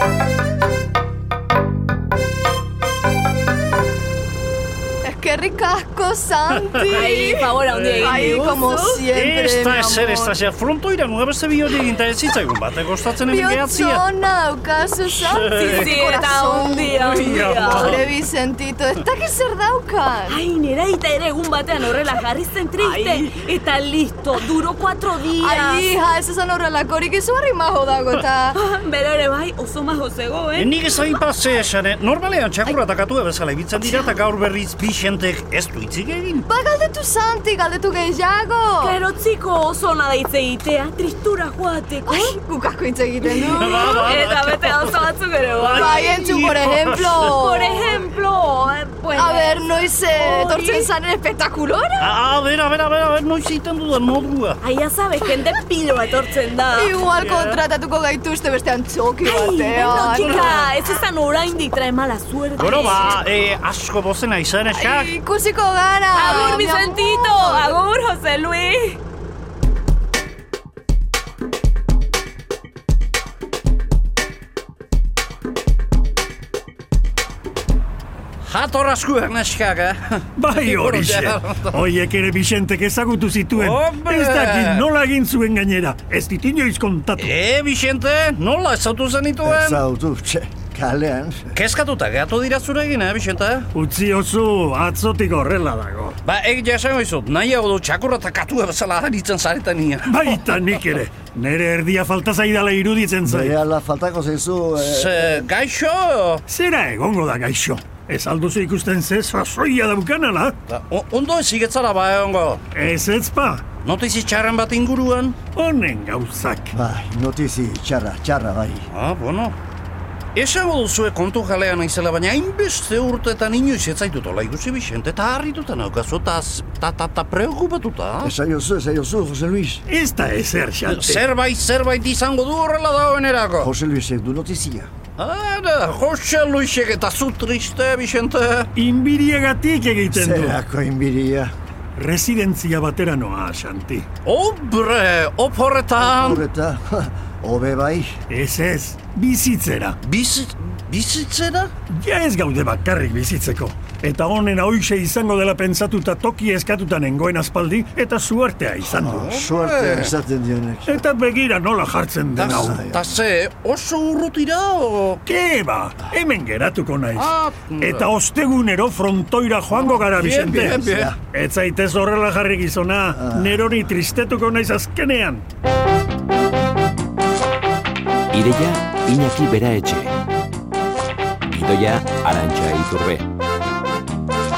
Eskerrik asko, Santi. Ai, favor, handi egin Ai, diguzu. como siempre, Ez da mi ezer, ez da amor. ezer, frontoira nubeste bihori eginta ez zitzaigun batek gustatzen hemen gehatzia. Bihotzona daukazu, Santi. este Sí, sí, eta Corazón. ondia, ondia. Zure Vicentito, ez dakit zer daukan. Ai, neraita ere egun batean horrela jarri zen triste. Eta listo, duró cuatro días. Ai, hija, ez esan horrelakorik izugarri maho dago eta... Bero ere bai, Ah, oso majo zegoen. Eh, Nik ez ari pase esan, eh? normalean txakurra takatu bezala ibiltzen dira eta gaur berriz Bixentek ez du hitzik egin. Ba, galdetu Santi, galdetu gehiago. Claro, txiko oso ona hitz egitea, tristura joateko. Ai, gukasko hitz egiten du. Ba, ba, ba. Eta bete gauza batzuk ere bai. Bai, entzun, por ejemplo. Por ejemplo, eh, pues... A ber, noiz eh, etortzen zaren espektakulora? A, ber, a ber, a ber, a ber, noiz egiten dudan modua. Ai, ya sabes, jende piloa etortzen da. Igual kontratatuko gaituzte beste antzoki Ai, bueno, batean. txika, ez izan oraindik trae mala suerte. Bueno, ba, eh, asko bozena izan eskak. Ai, Ikusiko gara. Agur, mi amor. Vicentito! Agur, José Luis! Jator asko erneskak, eh? Bai horixe. Hoiek ere Vicentek ezagutu zituen. Hombre! Ez dakit nola egin zuen gainera. Ez dit inoiz kontatu. E, Bixente, nola ezautu Ez zenituen? zautu, txe, kalean. Kezkatuta gehatu dira zurekin, eh, Bixente? Utzi oso atzotik horrela dago. Ba, egitea esango izut, nahiago du txakurra takatu bezala aritzen zaretan nia. Baita nik ere. Nere erdia falta zaidala iruditzen zait. Behala faltako zaizu, eh, Ze, gaixo, Zera egongo da gaixo. Ez alduzu ikusten ze sasoia daukanala. Ba, o- ondo ez igetzara ba egongo. Ez ez pa. Notizi txarren bat inguruan? Honen gauzak. bai, notizi, txarra, txarra, bai. Ah, bueno. Esago duzue kontu jalea naizela, baina hainbeste urtetan inoiz ez zaitut hola ikusi Bixente, eta harrituta naukazu, eta z- ta, ta, ta preokupatuta. Esaiozu, esaiozu, Jose Luis. Ez da ezer xante. Zerbait, zerbait izango du horrela dagoenerako. Jose Luisek du notizia. Ara, Jose Luisek eta zu triste, Bixente. Inbiriegatik egiten du. Zerako inbiria. Residentzia batera noa, Xanti. Obre, op horretan. Horreta, hobe bai. Ez ez, bizitzera. Bizit, bizitzera? Ja ez gaude bakarrik bizitzeko. Eta honen hoixe izango dela pentsatuta toki eskatuta nengoen aspaldi eta zuartea izan Ah. du. Suerte esaten dionek. Eta begira nola jartzen den hau. Ta ze, oso urrutira o... Keba, ba, hemen geratuko naiz. Ah, Eta ostegunero frontoira joango gara, Bien, Vicente. bien, bien. Ez zaitez horrela jarri gizona, nerori tristetuko naiz azkenean. Ideia Iñaki Beraetxe. Gidoia Arantxa Iturbe.